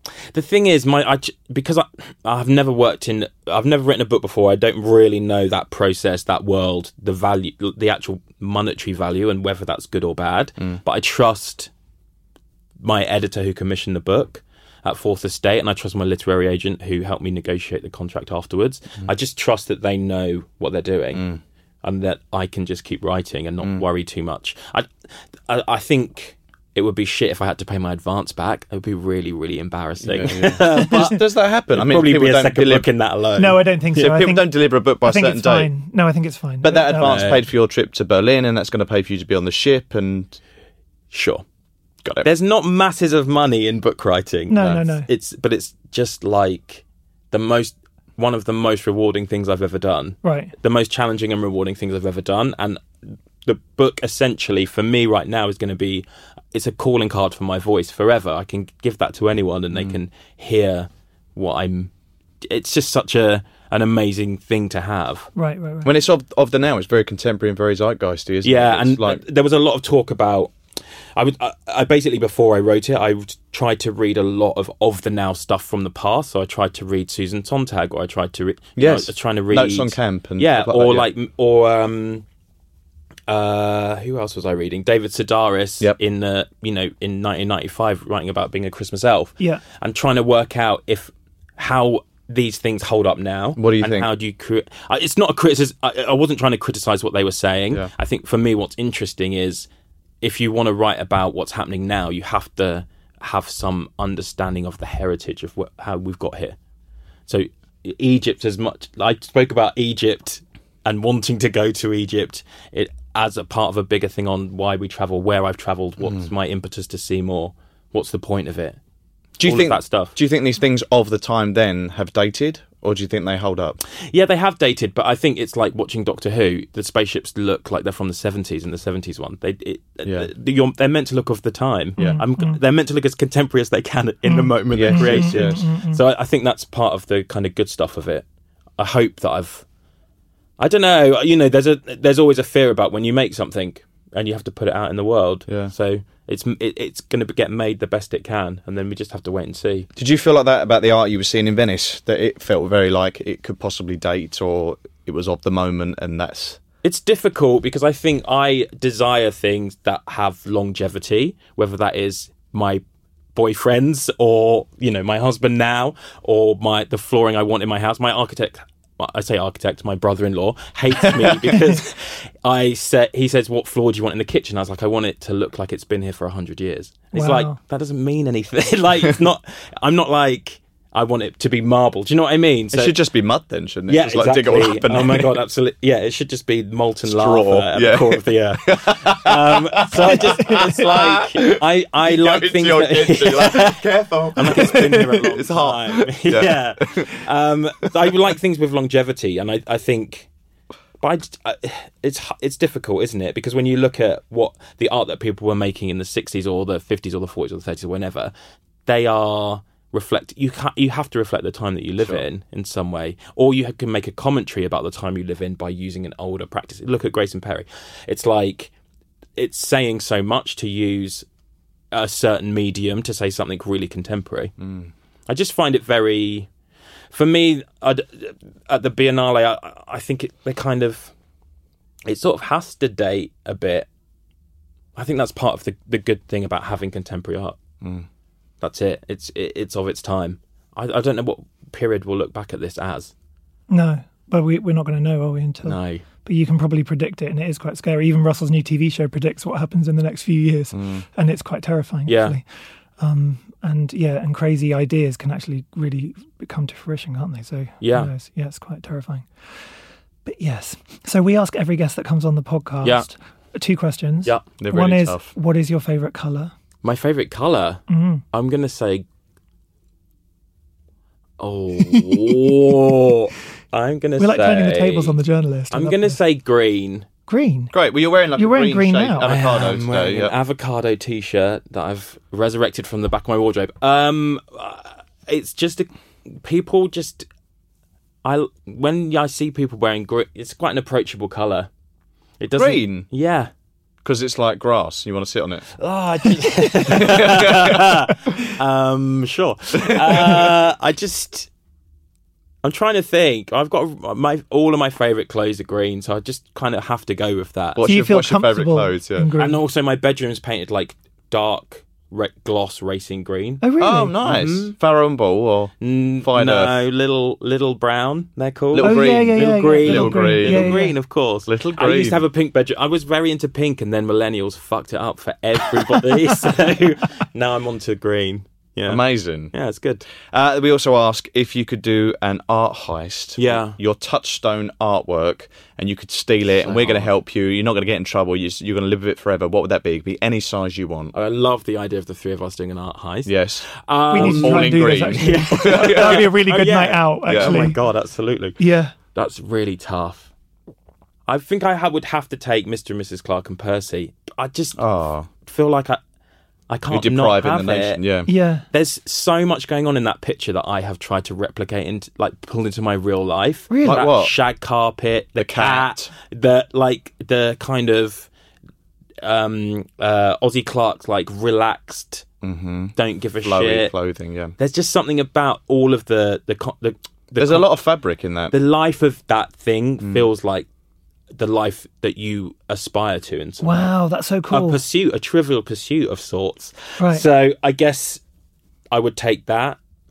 The thing is, my I, ch- because I I've never worked in I've never written a book before. I don't really know that process, that world, the value, the actual monetary value, and whether that's good or bad. But I trust my editor who commissioned the book at Fourth Estate, and I trust my literary agent who helped me negotiate the contract afterwards. I just trust that they know what they're doing. And that I can just keep writing and not worry too much. I, I, I think it would be shit if I had to pay my advance back. It would be really, really embarrassing. does, does that happen? I mean, Probably people be a don't second deliver- book in that alone. No, I don't think so. Yeah, I people think, don't deliver a book by I a think certain it's date. fine. No, I think it's fine. But that No. advance No. paid for your trip to Berlin, and that's going to pay for you to be on the ship. And Sure. got it. There's not masses of money in book writing. No, no, no. It's but it's just like the most one of the most rewarding things I've ever done. Right. The most challenging and rewarding things I've ever done and the book essentially for me right now is going to be it's a calling card for my voice forever. I can give that to anyone and they can hear what I'm it's just such a an amazing thing to have. Right, right, right. when it's of, of the now, it's very contemporary and very zeitgeisty, isn't it? yeah, It's and uh, like there was a lot of talk about. I would. I, I basically before I wrote it, I would- tried to read a lot of of the now stuff from the past. So I tried to read Susan Sontag, or I tried to read. Yes. trying to read Notes on Camp and yeah, stuff like or that, yeah. like m- or um, uh, who else was I reading? David Sedaris Yep. in the you know in 1995 writing about being a Christmas elf. Yeah. and trying to work out if how these things hold up now. What do you and think? How do you? Cri- I, it's not a criticism. I, I wasn't trying to criticize what they were saying. Yeah. I think for me, what's interesting is if you want to write about what's happening now, you have to have some understanding of the heritage of wh- how we've got here. So Egypt, as much I spoke about Egypt and wanting to go to Egypt, it as a part of a bigger thing on why we travel, where I've travelled, what's Mm. my impetus to see more, what's the point of it? do you all of think that stuff. Do you think these things of the time then have dated, or do you think they hold up? Yeah, they have dated, but I think it's like watching Doctor Who. The spaceships look like they're from the seventies, and the seventies one. They, it, Yeah. th- you're, they're meant to look of the time. Yeah, I'm, they're meant to look as contemporary as they can in the moment Yes, they're yes, created. yes. So I, I think that's part of the kind of good stuff of it. I hope that I've. I don't know. You know, there's a there's always a fear about when you make something and you have to put it out in the world. Yeah. So it's it, it's going to get made the best it can, and then we just have to wait and see. Did you feel like that about the art you were seeing in Venice? That it felt very like it could possibly date, or it was of the moment, and that's It's difficult because I think I desire things that have longevity, whether that is my boyfriends or you know my husband now or my the flooring I want in my house. My architect, I say architect, my brother-in-law hates me because I said he says what floor do you want in the kitchen? I was like I want it to look like it's been here for hundred years. It's Wow. like that doesn't mean anything. like it's not. I'm not like. I want it to be marble. Do you know what I mean? It should just be mud then, shouldn't it? yeah, just like dig it all up exactly. and oh my god, absolutely. Yeah, it should just be molten Straw, lava at yeah. the core of the earth. um, so I just, it's like I, I Go like into things your that, kitchen, like, careful. I'm like, it's been here a long It's hot. time. yeah. Um, so I like things with longevity, and I, I think. But I just- I, it's h- it's difficult, isn't it? Because when you look at what the art that people were making in the sixties or the fifties or the forties or the thirties or whenever, they are reflect. You can you have to reflect the time that you live in in some way, or you can make a commentary about the time you live in by using an older practice. Look at Grace and Perry. It's like it's saying so much to use a certain medium to say something really contemporary. I just find it very. For me, I'd, at the Biennale, I, I think it, they kind of it sort of has to date a bit. I think that's part of the, the good thing about having contemporary art. That's it. It's it, it's of its time. I, I don't know what period we'll look back at this as. No, but we, we're not going to know, are we? Until No. But you can probably predict it, and it is quite scary. Even Russell's new TV show predicts what happens in the next few years, Hmm. and it's quite terrifying. Yeah. Actually. Um, and yeah, and crazy ideas can actually really come to fruition, can't they? So who Yeah. knows? yeah, it's quite terrifying. But yes, so we ask every guest that comes on the podcast Yeah. two questions. Yeah, they're one really is tough. what is your favorite color? My favorite color. Mm. I'm gonna say. Oh, I'm gonna. We like say, turning the tables on the journalist. I I'm love gonna this. say green. green. Great. Well, you're wearing like You're a wearing green shade now. I avocado I'm today. wearing Yeah. an avocado t-shirt that I've resurrected from the back of my wardrobe. Um, uh, it's just a, people just I when I see people wearing green, it's quite an approachable color. It doesn't Green? yeah. Because it's like grass. You want to sit on it. Oh, Ah, I just- um, sure. Uh, I just. I'm trying to think. I've got my all of my favorite clothes are green, so I just kind of have to go with that. What's Do you your, feel what's your favourite comfortable clothes? Yeah. in green? And also, my bedroom's painted like dark ra- gloss racing green. oh really? Oh, nice. Farrow and Ball or N- Fine no, Earth. little little brown. They're called Little Oh, green. yeah, yeah, yeah, Little yeah, green. Little green. Yeah, Little yeah, green, yeah. of course. Little I used green. to have a pink bedroom. I was very into pink, and then millennials fucked it up for everybody. so now I'm onto green. Yeah, Amazing. yeah, it's good. Uh, we also ask if you could do an art heist. Yeah. Your touchstone artwork, and you could steal it, and we're going to help you. You're not going to get in trouble. You, you're going to live with it forever. What would that be? It'd be any size you want. I love the idea of the three of us doing an art heist. Yes. Um, We need to all try in and do this. green. Actually, that would be a really Oh, good yeah. night out. Yeah. oh Actually, my god, absolutely. yeah. That's really tough. I think I ha- would have to take Mr. and Mrs. Clark and Percy. I just Oh, feel like I, I can't you're not depriving have the nation. it. Yeah. Yeah. There's so much going on in that picture that I have tried to replicate and like pull into my real life. Really? Like That what? Shag carpet, the, The cat. cat, the like the kind of um uh Aussie Clark's like relaxed, don't give a Mm-hmm. Flowy shit. clothing. Yeah. There's just something about all of the the co- the, the There's Mm. a lot of fabric in that. the life of that thing feels like the life that you aspire to in some Wow, that's so cool. a pursuit, a trivial pursuit of sorts. Right. So I guess I would take that.